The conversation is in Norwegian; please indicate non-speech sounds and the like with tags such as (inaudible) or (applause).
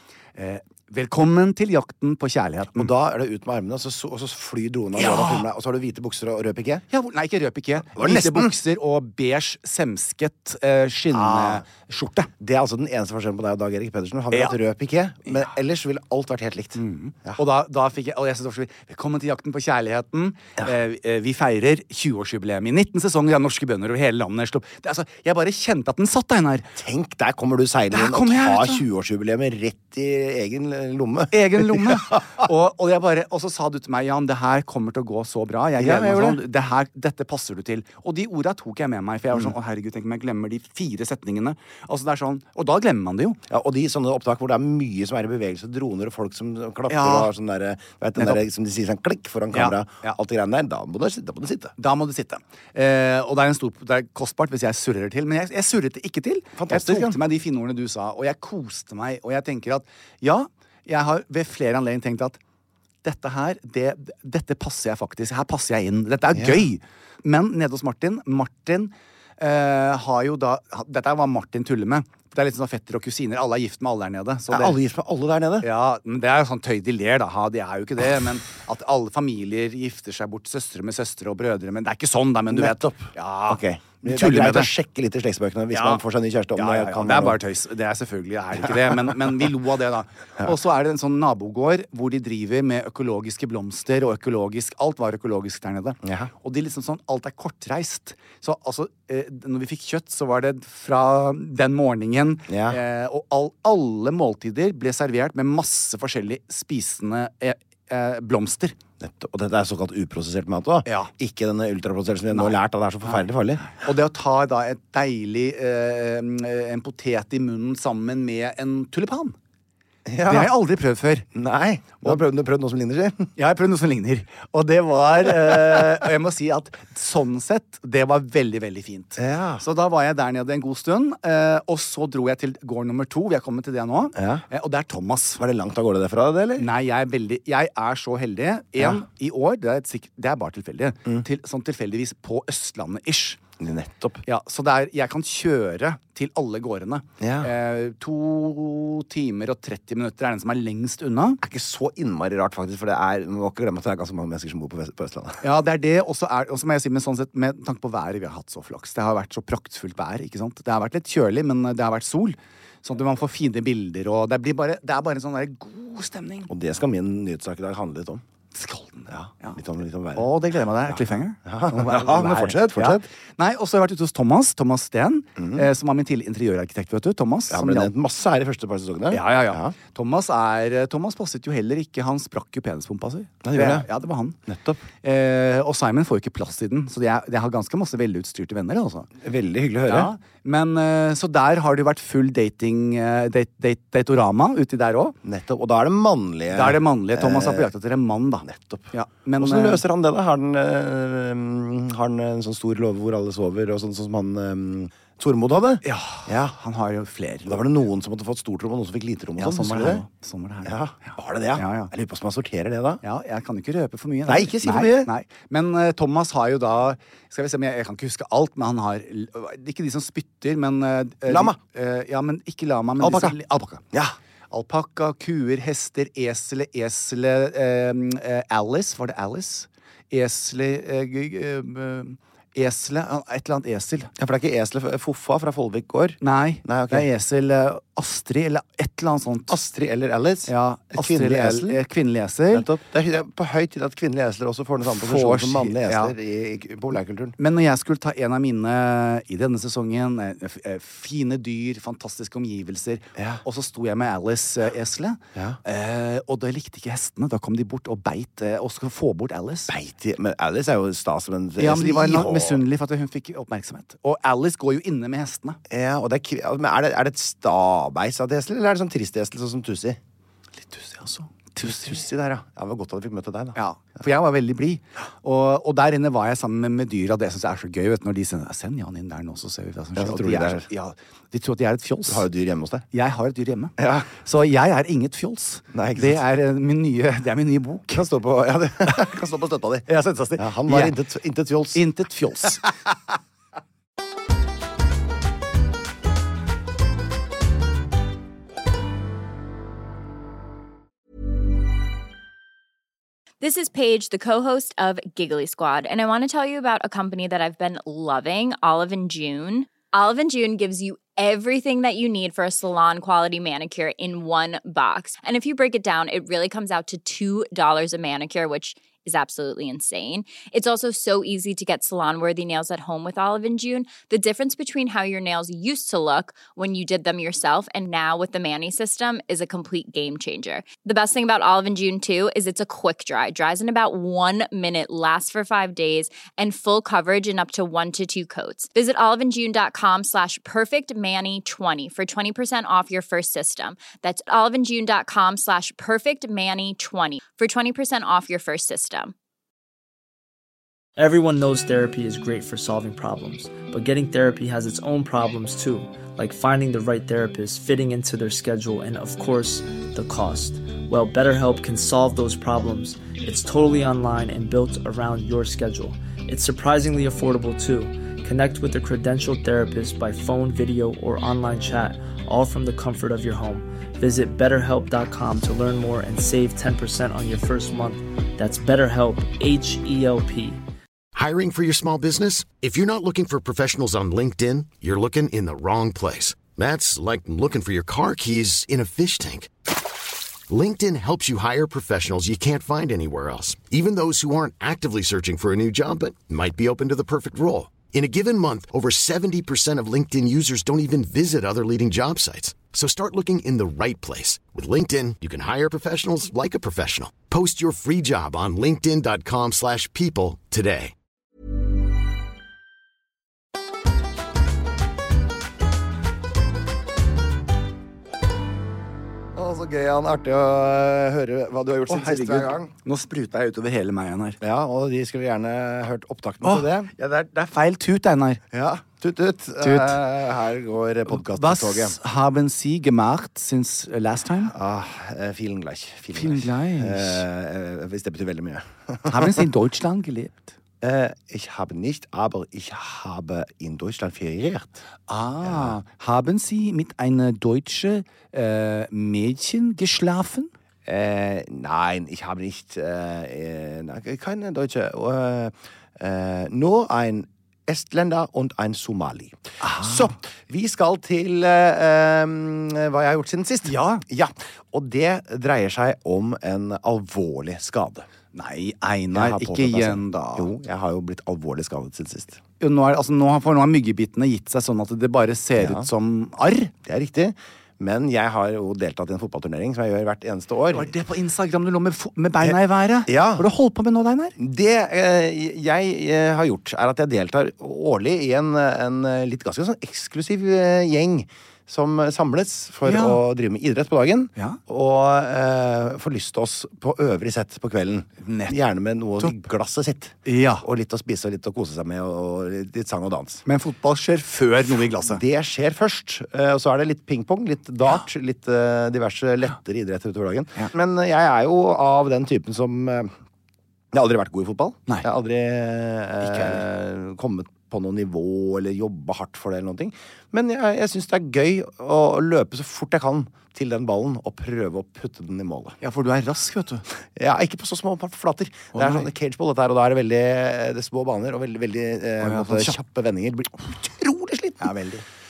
eh, Velkommen til jakten på kjærligheten. Og da er det ut med armene, og så, og så flyr dronen av Ja. gårde og filmer deg. Og så har du hvite bukser og rød piké. Ja, hvor- nei, ikke rød piké. var Hvite nesten. bukser og beige, semsket eh, skinneskjorte. Det er altså den eneste forskjellen på deg og Dag Erik Pedersen. Han ville Ja. Mm. hatt rød piké, men ellers ville alt vært helt likt. Ja. Og da, da fikk jeg, og jeg synes det var så fint. Velkommen til Jakten på kjærligheten. Eh, eh, vi feirer 20-årsjubileum i 19 sesonger av norske bønder over hele landet. Slo- Det, er altså, jeg bare kjente at den satt, Einar. Tenk, der kommer du Der seilende inn og kommer jeg, tar vet du. 20-årsjubileet rett i egen lomme. Egen (laughs) lomme. og, og, jeg bare, og så sa du til meg, Jan, det her kommer til å gå så bra. Jeg Ja, jeg gleder meg gjorde sånn. Det her, dette passer du til. Og de orda tok jeg med meg, for jeg var Mm. sånn, å herregud, tenk om jeg glemmer de fire setningene. Altså, det er sånn, og da glemmer man det jo. Ja, og de sånne opptak hvor det er mye som er i bevegelse, droner og folk som klapper Ja. og har sånn derre Vet du den Nettopp. derre som de sier sånn klikk foran Ja, kamera, ja. alt det greiene der, da må du, da må du sitte. Da må du sitte. Eh, og det er, en stor, det er kostbart hvis jeg surrer til, men jeg, jeg surret det ikke til. Fantastisk, jeg ja. tok til meg de fine ordene du sa, og jeg koste meg. Og jeg tenker at ja, jeg har ved flere anledninger tenkt at dette her, det, dette passer jeg faktisk. Her passer jeg inn. Dette er gøy. Men nede hos Martin Martin eh, har jo da Dette er hva Martin tuller med. Det er litt sånn fetter og kusiner. Alle er gift med alle der nede. Så Er det- alle gift med alle der nede? ja, men Det er jo sånn tøy de ler, da. Ha, de er jo ikke det. Men At alle familier gifter seg bort søstre med søstre og brødre. Men det er ikke sånn, da. Men du Nettopp. vet. Ja, Ok. Det er Tuller med greit å det. sjekke litt i slektsbøkene hvis Ja. man får seg ny kjæreste. om ja, ja, ja, kan det være er bare noe. tøys. Det er selvfølgelig er det ikke det, men, men vi lo av (laughs) det, da. Og så er det en sånn nabogård hvor de driver med økologiske blomster og økologisk Alt var økologisk der nede. Jaha. Og de liksom sånn Alt er kortreist. Så altså eh, Når vi fikk kjøtt, så var det fra den morgenen. Ja. Eh, og all, alle måltider ble servert med masse forskjellig spisende eh, eh, blomster. Nettopp. Og dette er såkalt uprosessert mat òg. Ja. Ikke denne ultraprosessert som vi nå har lært. at Det er så forferdelig farlig. Og det å ta da et deilig eh, En potet i munnen sammen med en tulipan. Det har jeg aldri prøvd før. Nei. Du har prøvd, du har prøvd noe som ligner, (laughs) si. Jeg har prøvd noe som ligner. Og det var eh, Og jeg må si at sånn sett, det var veldig, veldig fint. Ja. Så da var jeg der nede en god stund, eh, og så dro jeg til gård nummer to. Vi har kommet til det nå. Ja. Eh, og det er Thomas. Var det langt av gårde derfra, det, eller? Nei, jeg er, veldig, jeg er så heldig. Én i år, det er, et sikk- det er bare tilfeldig. Mm. Til, sånn tilfeldigvis på Østlandet-ish. Nettopp. Ja, så det er, jeg kan kjøre til alle gårdene. Ja. Eh, to timer og 30 minutter er den som er lengst unna. Det er ikke så innmari rart, faktisk, for det er, man må ikke glemme at det er ganske mange mennesker som bor på, Vest på Østlandet. Ja, det er det. Og så er- og så må jeg si, men sånn sett, med tanke på været vi har hatt så flaks. Det har vært så praktfullt vær. ikke sant? Det har vært litt kjølig, men det har vært sol. Sånn at man får fine bilder, og det, blir bare, det er bare en sånn der god stemning. Og det skal min nyhetssak i dag handle litt om. Skal den det? Ja, Litt om, litt om været. Å, det gleder jeg meg til. Cliffhanger. Ja, Nå er- (laughs) ja, men vær- fortsett, fortsett. Mhm. Nei, Og så har jeg vært ute hos Thomas Thomas Steen, eh, som var min tidligere interiørarkitekt. vet du, Thomas. ja, som ble hjalp- nevnt masse her i første par sesongene. Ja, ja, ja. Thomas, er, eh, Thomas passet jo heller ikke. Han sprakk jo penispumpa si. han gjorde det. ja, det var han. Nettopp. Eh, og Simon får jo ikke plass i den, så jeg, jeg har ganske masse velutstyrte venner. altså. Veldig hyggelig å høre. Ja, men eh, Så der har det jo vært full dating, eh, date, date, datorama uti der òg. Nettopp. Og da er det mannlige. Eh, Da er det mannlige. Thomas er på jakt etter en mann, da. Nettopp. Ja, men, Åssen eh, løser han det, da? Har han, eh, mm, har han en sånn stor låve hvor alle sover, og sånn, sånn som han eh, Tormod hadde? ja, Ja. han har jo flere. Da var det noen som hadde fått stort rom, og noen som fikk lite rom. og ja, sånn, sånn var husker det her du nå. Sånn var det her nå. Ja, Var det det, ja? Ja, ja. Jeg lurer på hvordan man sorterer det, da. Ja, jeg kan jo ikke røpe for mye. Nei, ikke si for Nei, mye. Nei. Men eh, Thomas har jo da Skal vi se, men jeg, jeg kan ikke huske alt, men han har l- Ikke de som spytter, men eh, de- Lama. eh, ja, men ikke lama, men Alpaka. disse- Alpakka. Ja. Alpakka, kuer, hester, esele, esele eh, eh, Alice, var det Alice? Esle eh, g- g- eh, Esle Et eller annet esel. ja, for det er ikke eselet Foffa fra Follvik gård. Nei, Nei, ok. det er esel eh, Astrid, eller et eller annet sånt. Astrid eller Alice. ja, Et Astrid kvinnelig eller- esel. eh, Kvinnelig esel. Nettopp. Det er hy- det er på høy tid at kvinnelige esler også får den samme Får posisjonen som si- mannlige ja. esler i, i populærkulturen. Men når jeg skulle ta en av mine i denne sesongen eh, f- eh, Fine dyr, fantastiske omgivelser. Ja. Og så sto jeg med Alice-eselet. Ja. eh, og da likte ikke hestene. Da kom de bort og beit. Eh, og skulle få bort Alice. Beit i Men Alice er jo stas som en Ja, men De var Ihå. misunnelige for at hun fikk oppmerksomhet. Og Alice går jo inne med hestene. Ja, og det er, kvi- men er, det, er det et stabeis av et esel, eller er det sånn trist esel, sånn som Tussi? Litt tussig, altså. Tussi. Tussi der, ja. ja. Det var godt at vi fikk møte deg, da. Ja, for jeg var veldig blid. Og, og der inne var jeg sammen med, med dyra. Det syns jeg er så gøy. Vet, du, når de sender, Send Jan inn der nå, så ser vi hva som Ja, skjer. så Og tror de, de er, det så- ja, de tror at jeg er et fjols. Du har jo dyr hjemme hos deg. Jeg har et dyr hjemme. Ja. Så jeg er inget fjols. Nei, ikke det, sant. er eh, min nye, det er min nye bok. (laughs) Kan stå på, ja, det, (laughs) kan stå på støtta di. Ja, søtsasti. Ja, han var Jeg- intet, intet fjols. (laughs) Intet fjols. This is Paige, the co-host of Giggly Squad, and I want to tell you about a company that I've been loving, Olive and June. Olive and June gives you everything that you need for a salon quality manicure in one box. And if you break it down, it really comes out to $2 a manicure, which is absolutely insane. It's also so easy to get salon-worthy nails at home with Olive and June. The difference between how your nails used to look when you did them yourself and now with the Manny system is a complete game changer. The best thing about Olive and June too is it's a quick dry. It dries in about 1 minute, lasts for 5 days and full coverage in up to 1 to 2 coats. Visit oliveandjune.com slash perfectmanny20 for 20% off your first system. That's oliveandjune.com slash perfectmanny20 for 20% off your first system. Everyone knows therapy is great for solving problems, but getting therapy has its own problems too, like finding the right therapist, fitting into their schedule, and of course, the cost. Well, BetterHelp can solve those problems. It's totally online and built around your schedule. It's surprisingly affordable too. Connect with a credentialed therapist by phone, video, or online chat, all from the comfort of your home. Visit betterhelp.com to learn more and save 10% on your first month. That's BetterHelp, H E L P. Hiring for your small business? If you're not looking for professionals on LinkedIn, you're looking in the wrong place. That's like looking for your car keys in a fish tank. LinkedIn helps you hire professionals you can't find anywhere else, even those who aren't actively searching for a new job but might be open to the perfect role. In a given month, over 70% of LinkedIn users don't even visit other leading job sites. So start looking in the right place. With LinkedIn, you can hire professionals like a professional. Post your free job on linkedin.com/people slash people today. Å, så gøy, Jan. Artig å eh, høre hva du har gjort Å, siden sist hver gang. Nå spruta jeg utover hele meg, Einar. Ja, og de skulle gjerne hørt opptakten Å, til det. ja, det, er, det er feil tut, Einar. Ja, tut-tut. Eh, her går Was podkast-toget. haben Sie gemacht since (laughs) last time? Ah, eh, vielen gleich. Vielen Vielen gleich. gleich. Eh, eh, hvis det betyr veldig mye. (laughs) Haben Sie in Deutschland gelebt? Eh, ich habe nicht, aber ich habe in Deutschland feriert. Ah, haben Sie mit einer deutschen äh, Mädchen geschlafen? Eh, nein, ich habe nicht äh, äh, na, keine Deutsche. Äh, äh, nur ein Estländer und ein Somali. Så, vi skal til eh, em, hva jeg har gjort siden sist. Ja. Og det dreier seg om en alvorlig skade. Nei, Jeg Einar, har ikke påtatt meg igjen, selv. da. Jo, jeg har jo blitt alvorlig skadet siden sist. Nå er, altså, nå, har- for nå har myggebittene gitt seg sånn at det bare ser Ja. ut som arr. Det er riktig. Men jeg har jo deltatt i en fotballturnering som jeg gjør hvert eneste år. Var det på Instagram du lå med, fo- med beina i været? Ja. Hva har du holdt på med nå, Einar? Det eh, jeg eh, har gjort, er at jeg deltar årlig i en, en litt ganske sånn eksklusiv eh, gjeng. Som samles for Ja. å drive med idrett på dagen. Ja. Og eh, forlyste oss på øvrig sett på kvelden. Nettopp. Gjerne med noe i glasset sitt. Ja. Og litt å spise og litt å kose seg med. Og litt- litt sang og dans. Men fotball skjer før noe i glasset. Det skjer først. eh, Og så er det litt pingpong, litt dart, litt eh, diverse lettere idretter utover dagen. Ja. Men eh, jeg er jo av den typen som eh, Jeg har aldri vært god i fotball. Nei. Jeg har aldri eh, kommet på noe nivå eller jobba hardt for det. eller noen ting. Men jeg, jeg syns det er gøy å løpe så fort jeg kan til den ballen og prøve å putte den i målet. Ja, for du er rask, vet du. Ja, ikke på så små flater. det er nei. sånn cageball, dette her, og da er det veldig eh, det er små baner og veldig, veldig eh, Å ja, måtte, sånn kjapp. kjappe vendinger. Blir utrolig sliten.